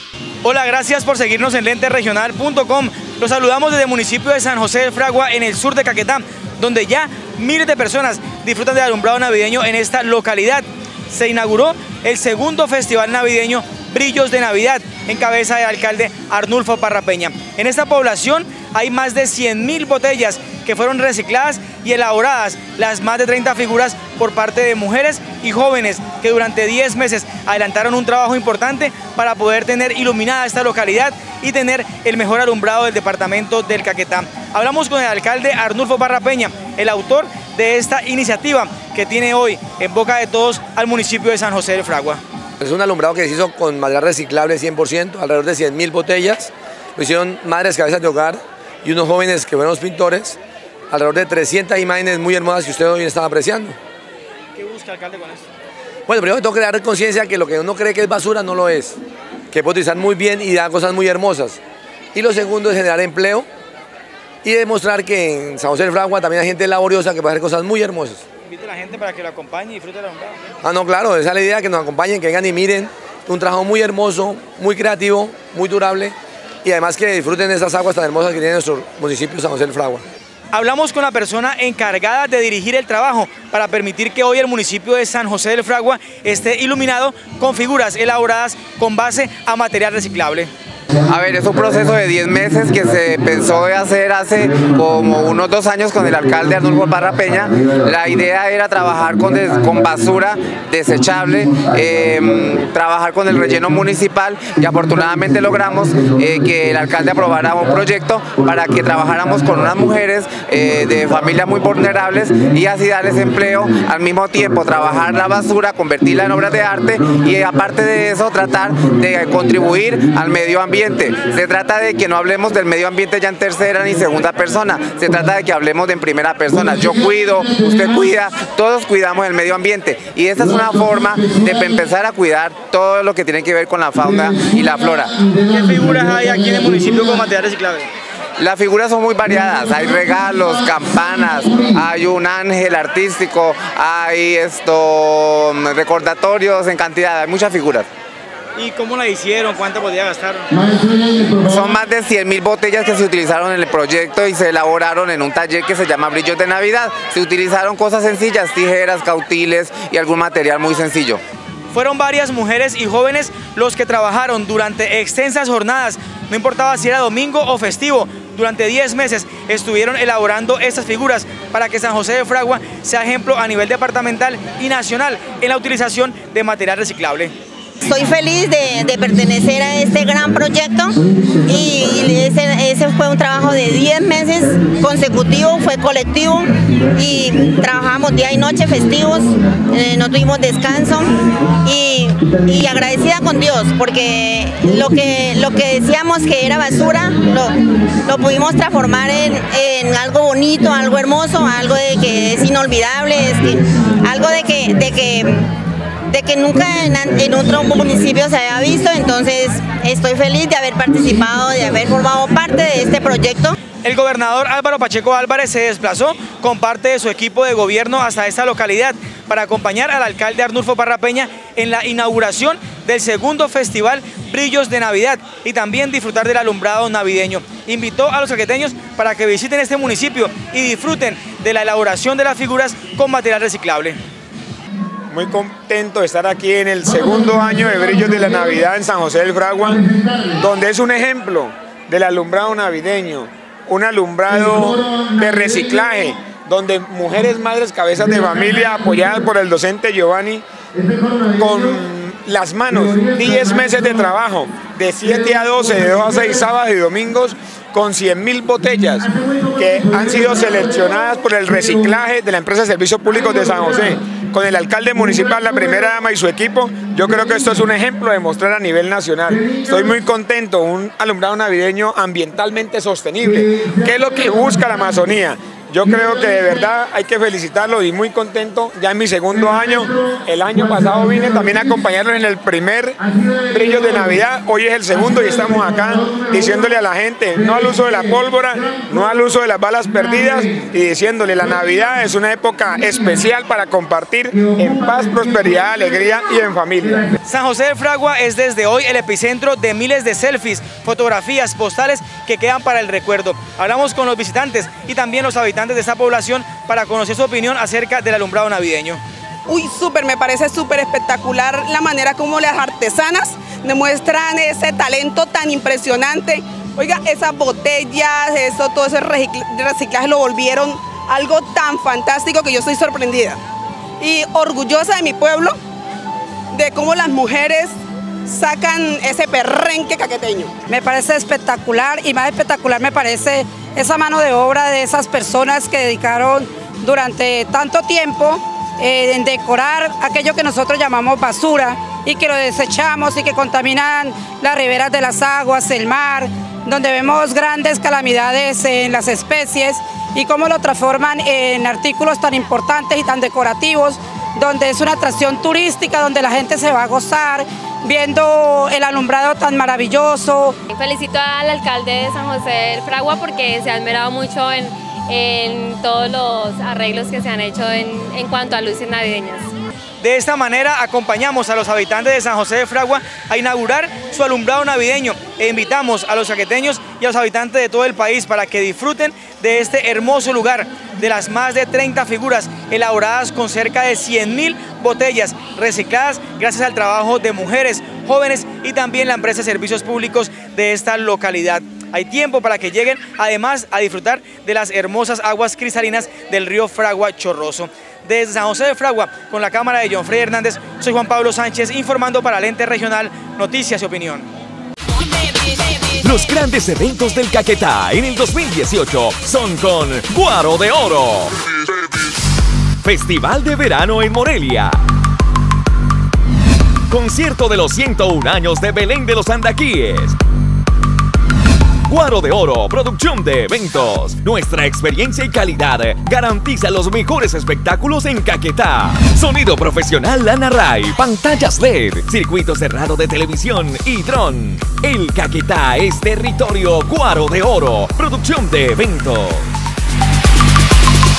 Hola, gracias por seguirnos en lenteregional.com. Los saludamos desde el municipio de San José del Fragua, en el sur de Caquetá, donde ya miles de personas disfrutan del alumbrado navideño en esta localidad. Se inauguró el segundo festival navideño Brillos de Navidad, en cabeza del alcalde Arnulfo Parrapeña. En esta población hay más de 100.000 botellas que fueron recicladas y elaboradas, las más de 30 figuras por parte de mujeres y jóvenes que durante 10 meses adelantaron un trabajo importante para poder tener iluminada esta localidad y tener el mejor alumbrado del departamento del Caquetá. Hablamos con el alcalde Arnulfo Parrapeña, el autor de esta iniciativa que tiene hoy en boca de todos al municipio de San José del Fragua. Es un alumbrado que se hizo con material reciclable 100%, alrededor de 100.000 botellas. Lo hicieron madres cabezas de hogar y unos jóvenes que fueron pintores. Alrededor de 300 imágenes muy hermosas que usted hoy están apreciando. ¿Qué busca alcalde con esto? Bueno, primero tengo que dar conciencia que lo que uno cree que es basura no lo es. Que puede utilizar muy bien y dar cosas muy hermosas. Y lo segundo es generar empleo y demostrar que en San José del Fragua también hay gente laboriosa que puede hacer cosas muy hermosas invite a la gente para que lo acompañe y disfrute la alumbrado. Ah, no, claro, esa es la idea, que nos acompañen, que vengan y miren. Un trabajo muy hermoso, muy creativo, muy durable y además que disfruten de esas aguas tan hermosas que tiene nuestro municipio San José del Fragua. Hablamos con la persona encargada de dirigir el trabajo para permitir que hoy el municipio de San José del Fragua esté iluminado con figuras elaboradas con base a material reciclable. A ver, es un proceso de 10 meses que se pensó de hacer hace como unos dos años con el alcalde Arnulfo Barra Peña. La idea era trabajar con, con basura desechable, em, trabajar con el relleno municipal y afortunadamente logramos eh, que el alcalde aprobara un proyecto para que trabajáramos con unas mujeres eh, de familias muy vulnerables y así darles empleo, al mismo tiempo trabajar la basura, convertirla en obras de arte y aparte de eso tratar de contribuir al medio ambiente se trata de que no hablemos del medio ambiente ya en tercera ni segunda persona. Se trata de que hablemos de en primera persona. Yo cuido, usted cuida, todos cuidamos el medio ambiente. Y esa es una forma de empezar a cuidar todo lo que tiene que ver con la fauna y la flora. ¿Qué figuras hay aquí en el municipio con material reciclable? Las figuras son muy variadas, hay regalos, campanas, hay un ángel artístico, hay esto, recordatorios en cantidad, hay muchas figuras. ¿Y cómo la hicieron? ¿Cuánto podía gastar? Son más de 100 mil botellas que se utilizaron en el proyecto y se elaboraron en un taller que se llama Brillos de Navidad. Se utilizaron cosas sencillas, tijeras, cautiles y algún material muy sencillo. Fueron varias mujeres y jóvenes los que trabajaron durante extensas jornadas, no importaba si era domingo o festivo, durante 10 meses estuvieron elaborando estas figuras para que San José de Fragua sea ejemplo a nivel departamental y nacional en la utilización de material reciclable. Estoy feliz de, pertenecer a este gran proyecto y ese, fue un trabajo de 10 meses consecutivo, fue colectivo y trabajamos día y noche festivos, eh, no tuvimos descanso y, agradecida con Dios porque lo que, lo que decíamos que era basura lo, pudimos transformar en, algo bonito, algo hermoso, algo de que es inolvidable, algo de que, de que de que nunca en, otro municipio se haya visto, entonces estoy feliz de haber participado, de haber formado parte de este proyecto. El gobernador Álvaro Pacheco Álvarez se desplazó con parte de su equipo de gobierno hasta esta localidad para acompañar al alcalde Arnulfo Parrapeña en la inauguración del segundo festival Brillos de Navidad y también disfrutar del alumbrado navideño. Invitó a los caqueteños para que visiten este municipio y disfruten de la elaboración de las figuras con material reciclable muy contento de estar aquí en el segundo año de Brillos de la Navidad en San José del Fragua, donde es un ejemplo del alumbrado navideño, un alumbrado de reciclaje, donde mujeres, madres, cabezas de familia, apoyadas por el docente Giovanni, con las manos, 10 meses de trabajo, de 7 a 12, de 2 a 6 sábados y domingos, con 100.000 botellas que han sido seleccionadas por el reciclaje de la empresa de servicios públicos de San José con el alcalde municipal, la primera dama y su equipo, yo creo que esto es un ejemplo de mostrar a nivel nacional. Estoy muy contento, un alumbrado navideño ambientalmente sostenible. ¿Qué es lo que busca la Amazonía? Yo creo que de verdad hay que felicitarlo y muy contento. Ya en mi segundo año, el año pasado vine también a acompañarlos en el primer brillo de Navidad. Hoy es el segundo y estamos acá diciéndole a la gente no al uso de la pólvora, no al uso de las balas perdidas y diciéndole la Navidad es una época especial para compartir en paz, prosperidad, alegría y en familia. San José de Fragua es desde hoy el epicentro de miles de selfies, fotografías, postales que quedan para el recuerdo. Hablamos con los visitantes y también los habitantes de esta población para conocer su opinión acerca del alumbrado navideño. Uy, súper, me parece súper espectacular la manera como las artesanas demuestran ese talento tan impresionante. Oiga, esas botellas, eso, todo ese reciclaje lo volvieron algo tan fantástico que yo estoy sorprendida. Y orgullosa de mi pueblo, de cómo las mujeres sacan ese perrenque caqueteño. Me parece espectacular y más espectacular me parece esa mano de obra de esas personas que dedicaron durante tanto tiempo eh, en decorar aquello que nosotros llamamos basura y que lo desechamos y que contaminan las riberas de las aguas, el mar, donde vemos grandes calamidades en las especies y cómo lo transforman en artículos tan importantes y tan decorativos, donde es una atracción turística, donde la gente se va a gozar, viendo el alumbrado tan maravilloso. Felicito al alcalde de San José del Fragua porque se ha esmerado mucho en, todos los arreglos que se han hecho en, en cuanto a luces navideñas. De esta manera acompañamos a los habitantes de San José de Fragua a inaugurar su alumbrado navideño e invitamos a los chaqueteños y a los habitantes de todo el país para que disfruten de este hermoso lugar, de las más de 30 figuras elaboradas con cerca de 100 mil botellas recicladas gracias al trabajo de mujeres, jóvenes y también la empresa de servicios públicos de esta localidad. Hay tiempo para que lleguen además a disfrutar de las hermosas aguas cristalinas del río Fragua Chorroso. Desde San José de Fragua, con la cámara de John Freddy Hernández, soy Juan Pablo Sánchez informando para Lente Regional Noticias y Opinión. Los grandes eventos del Caquetá en el 2018 son con Guaro de Oro. Festival de Verano en Morelia. Concierto de los 101 años de Belén de los Andaquíes. Guaro de Oro, producción de eventos. Nuestra experiencia y calidad garantiza los mejores espectáculos en Caquetá. Sonido profesional Lana Ray, pantallas LED, circuito cerrado de televisión y dron. El Caquetá es territorio Guaro de Oro, producción de eventos.